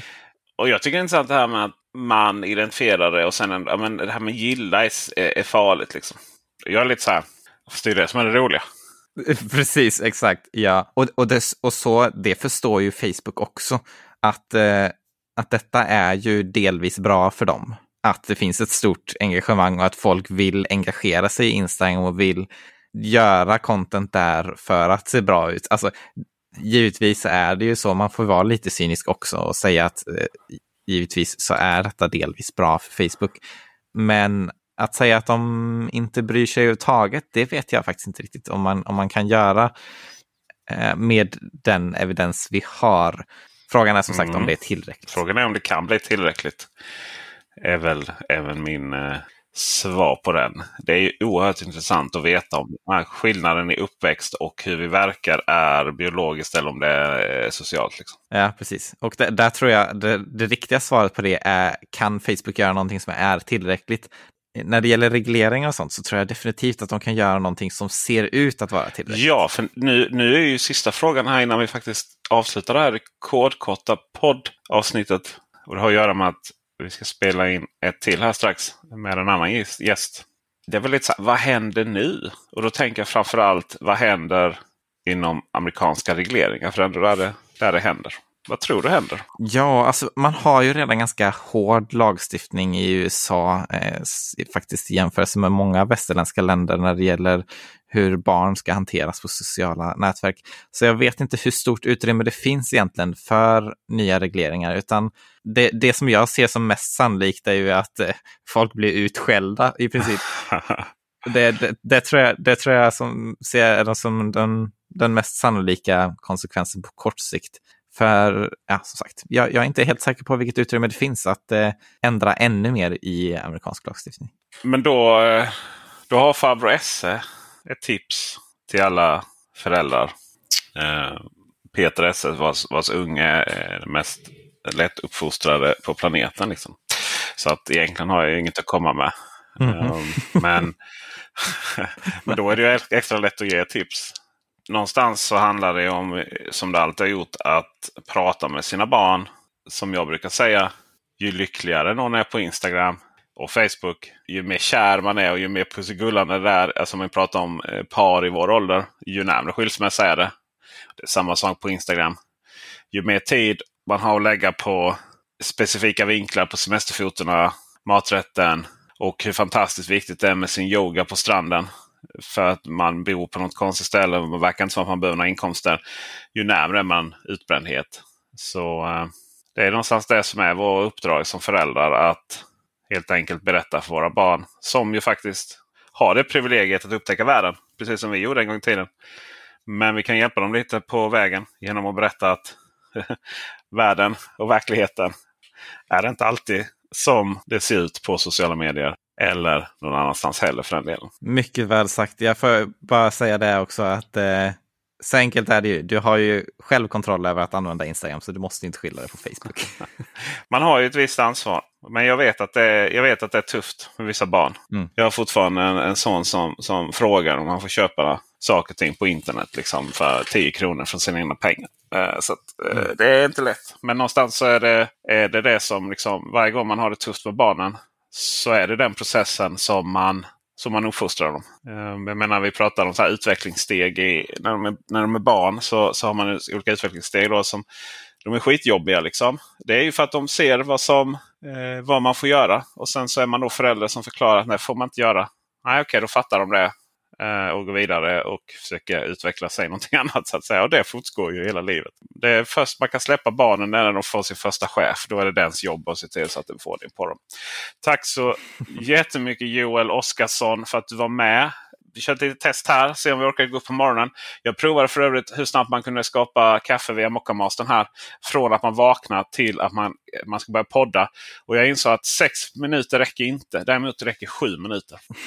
Och jag tycker det är intressant det här med att man identifierar det och sen ja, men det här med gilla är, är, farligt. Liksom. Jag är lite så här, det är det som är det roliga. Precis, exakt. Ja. Och, och, det, och så, det förstår ju Facebook också, att, eh, att detta är ju delvis bra för dem. Att det finns ett stort engagemang och att folk vill engagera sig i Instagram och vill göra content där för att se bra ut. Alltså, givetvis är det ju så, man får vara lite cynisk också och säga att eh, givetvis så är detta delvis bra för Facebook. Men att säga att de inte bryr sig överhuvudtaget, det vet jag faktiskt inte riktigt om man, om man kan göra eh, med den evidens vi har. Frågan är som sagt Mm. om det är tillräckligt. Frågan är om det kan bli tillräckligt. Är väl även min eh, svar på den. Det är ju oerhört intressant att veta om skillnaden i uppväxt och hur vi verkar är biologiskt eller om det är eh, socialt. Liksom. Ja, precis. Och där, där tror jag det, det riktiga svaret på det är, kan Facebook göra någonting som är tillräckligt? När det gäller regleringar och sånt så tror jag definitivt att de kan göra någonting som ser ut att vara tillräckligt. Ja, för nu, nu är ju sista frågan här innan vi faktiskt avslutar det här rekordkorta poddavsnittet. Och det har att göra med att vi ska spela in ett till här strax med en annan gäst- Det är väl lite så här, vad händer nu? Och då tänker jag framförallt, vad händer inom amerikanska regleringar? För det är ändå där det, där det händer. Vad tror du händer? Ja, alltså man har ju redan ganska hård lagstiftning i USA, eh, faktiskt i jämförelse med många västerländska länder när det gäller hur barn ska hanteras på sociala nätverk. Så jag vet inte hur stort utrymme det finns egentligen för nya regleringar, utan det, det som jag ser som mest sannolikt är ju att eh, folk blir utskällda i princip. Det, det, det, tror jag, det tror jag som ser som den, den mest sannolika konsekvensen på kort sikt. För, ja, som sagt, jag, jag är inte helt säker på vilket utrymme det finns att eh, ändra ännu mer i amerikansk lagstiftning. Men då, eh, då har farbror Esse ett tips till alla föräldrar. Eh, Peter Esse vars, vars unge är den mest lättuppfostrade på planeten. Liksom. Så att egentligen har jag inget att komma med. Mhm. Eh, men, men då är det ju extra lätt att ge tips. Någonstans så handlar det om, som det alltid har gjort, att prata med sina barn. Som jag brukar säga, ju lyckligare någon är på Instagram och Facebook, ju mer kär man är och ju mer pussigullande det är, alltså om vi pratar om eh, par i vår ålder, ju närmare skilsmässa är det. Det är samma sak på Instagram. Ju mer tid man har att lägga på specifika vinklar på semesterfotona, maträtten och hur fantastiskt viktigt det är med sin yoga på stranden. För att man bor på något konstigt ställe och man verkar inte som att man behöver några inkomster. Ju närmare är man utbrändhet. Så eh, det är någonstans det som är vårt uppdrag som föräldrar. Att helt enkelt berätta för våra barn. Som ju faktiskt har det privilegiet att upptäcka världen. Precis som vi gjorde en gång i tiden. Men vi kan hjälpa dem lite på vägen genom att berätta att världen och verkligheten är inte alltid som det ser ut på sociala medier. Eller någon annanstans heller för den delen. Mycket väl sagt. Jag får bara säga det också att eh, så enkelt är det ju. Du har ju själv kontroll över att använda Instagram så du måste inte skilja dig på Facebook. Man har ju ett visst ansvar. Men jag vet att det är, jag vet att det är tufft med vissa barn. Mm. Jag har fortfarande en, en son som, som frågar om han får köpa saker och ting på internet liksom, för 10 kronor från sina egna pengar. Eh, så att, eh, Mm. det är inte lätt. Men någonstans så är det är det, det som liksom, varje gång man har det tufft med barnen så är det den processen som man som man uppfostrar dem. Ehm, jag menar, vi pratar om så här utvecklingssteg. I, när, de är, när de är barn så, så har man olika utvecklingssteg. Då, som, de är skitjobbiga. Liksom. Det är ju för att de ser vad, som, eh, vad man får göra. Och sen så är man då förälder som förklarar att nej, får man inte göra. Nej, okej, då fattar de det. Eh, och gå vidare och försöka utveckla sig någonting annat. så att säga. Och det fortgår ju hela livet. Det är först man kan släppa barnen när de får sin första chef. Då är det dens jobb att se till så att de får det på dem. Tack så jättemycket Joel Oskarsson för att du var med. Vi kör ett litet test här, se om vi orkar gå upp på morgonen. Jag provade för övrigt hur snabbt man kunde skapa kaffe via Moccamastern här. Från att man vaknar till att man, man ska börja podda. Och jag insåg att sex minuter räcker inte. Däremot räcker sju minuter.